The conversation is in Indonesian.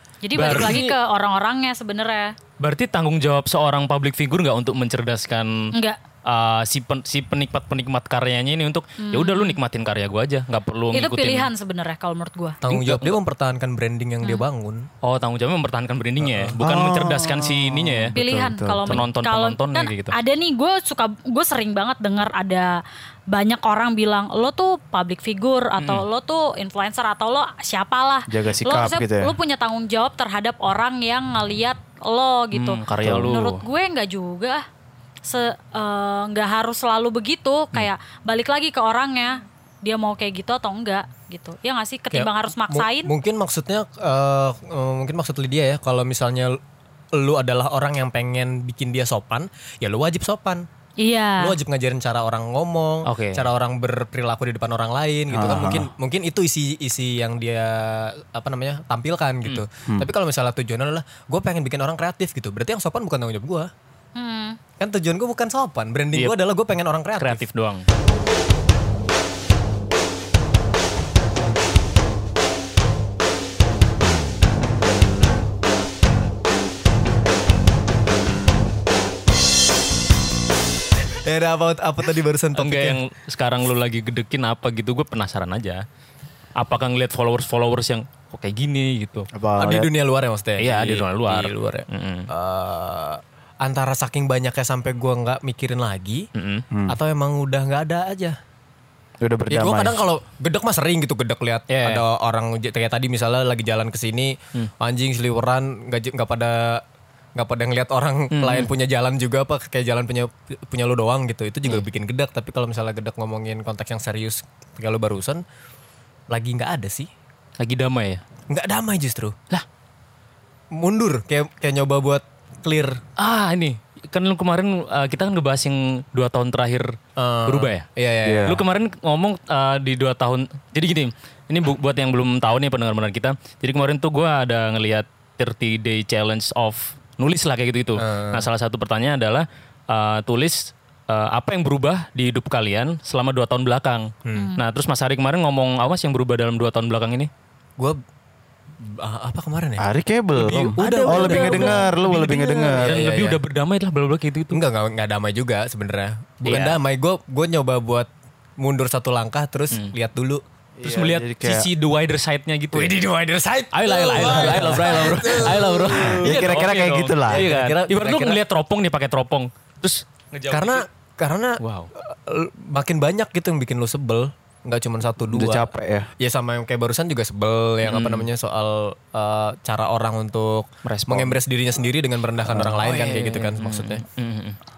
Jadi balik Berarti- lagi ke orang-orangnya sebenarnya. Berarti tanggung jawab seorang public figure nggak untuk mencerdaskan Enggak. uh, si pen- si penikmat-penikmat karyanya ini untuk ya udah lu nikmatin karya gua aja, nggak perlu Itu ngikutin. pilihan sebenarnya kalau menurut gua. Tanggung jawab dia mempertahankan branding yang dia bangun Oh, tanggung jawabnya mempertahankan brandingnya ya, bukan mencerdaskan si ininya ya. Pilihan kalau Penonton- kalau penontonnya kan kayak gitu. ada nih gue suka gue sering banget dengar ada banyak orang bilang lo tuh public figure atau lo tuh influencer atau lo siapalah Jaga sikap lo, harusnya- gitu ya. lo punya tanggung jawab terhadap orang yang ngeliat lo gitu Hmm, karya lu. menurut gue nggak juga se eh, nggak harus selalu begitu kayak balik lagi ke orangnya dia mau kayak gitu atau enggak gitu ya nggak sih ketimbang Kayak harus mu- maksain Mungkin maksudnya uh, uh, Mungkin maksud Lydia ya Kalau misalnya lu adalah orang yang pengen bikin dia sopan Ya lu wajib sopan Iya. lu wajib ngajarin cara orang ngomong, Oke. Ah. cara orang berperilaku di depan orang lain gitu kan mungkin mungkin itu isi isi yang dia apa namanya tampilkan gitu. Hmm. Tapi kalau misalnya tujuannya adalah gue pengen bikin orang kreatif gitu, berarti yang sopan bukan tanggung jawab gue. Hmm. Kan tujuan gue bukan sopan, Yep. branding gue adalah gue pengen orang kreatif. kreatif doang. Eh, ada apa apa tadi barusan Enggak topiknya? yang sekarang lu lagi gedekin apa gitu, gue penasaran aja. Apakah ngelihat followers-followers yang kok kayak gini gitu. Apa Ah, di liat- dunia luar ya maksudnya? Iya, di dunia luar. Di luar ya. Mm-mm. Eh, antara saking banyaknya sampai gue nggak mikirin lagi, Mm-mm. atau emang udah nggak ada aja? udah Ya gue berdamai. kadang kalau gedek mah sering gitu gedek lihat Iya. ada orang j- kayak tadi misalnya lagi jalan ke sini Hmm. anjing seliweran nggak j- nggak pada nggak pada ngelihat orang Hmm. lain punya jalan juga apa kayak jalan punya punya lu doang gitu itu Hmm. juga bikin gedek tapi kalau misalnya gedek ngomongin konteks yang serius kayak lu barusan lagi nggak ada sih Lagi damai ya. nggak damai justru Lah, mundur kayak kayak nyoba buat clear ah ini kan lu kemarin uh, kita kan ngebahas yang dua tahun terakhir Eh, berubah ya. iya iya, iya. Lu kemarin ngomong uh, di dua tahun. Jadi gini, ini bu- buat yang belum tahu nih pendengar-pendengar kita. Jadi kemarin tuh gue ada ngelihat 30 day challenge of nulis lah kayak gitu-gitu. Nah salah satu pertanyaan adalah uh, tulis uh, apa yang berubah di hidup kalian selama dua tahun belakang. Hmm. Nah terus Mas Hari kemarin ngomong awas yang berubah dalam dua tahun belakang ini. gue apa kemarin ya Hari kayak belum. oh lebih ngedenger, lu lebih ngedenger. Dan Iya, lebih iya. udah berdamai lah bla bla gitu-gitu. Enggak, enggak, enggak damai juga sebenarnya. Bukan Iya. damai, gue gue nyoba buat mundur satu langkah terus Hmm. lihat dulu. Iya, Terus melihat jadi kayak- Iya. sisi the wider side-nya gitu. Wih, di wider side. Ayo lah, ayo lah, ayo lah, ayo lah, bro, ayo lah, bro. Ayo lah, bro. Ya, kira-kira Oke kayak dong. gitu lah. Iya kan? Kira-kira- Ibarat lu kira-kira- ngeliat teropong nih pakai teropong. Terus ngejauh. Karena karena Wow. eh, makin banyak gitu yang bikin lu sebel, nggak cuma satu dua. Udah capek ya. Ya sama yang kayak barusan juga sebel yang Hmm. apa namanya soal eh, cara orang untuk Merespon. Ah. Oh, iya, mengembres dirinya sendiri dengan merendahkan orang lain kan kayak gitu kan maksudnya. Hmm,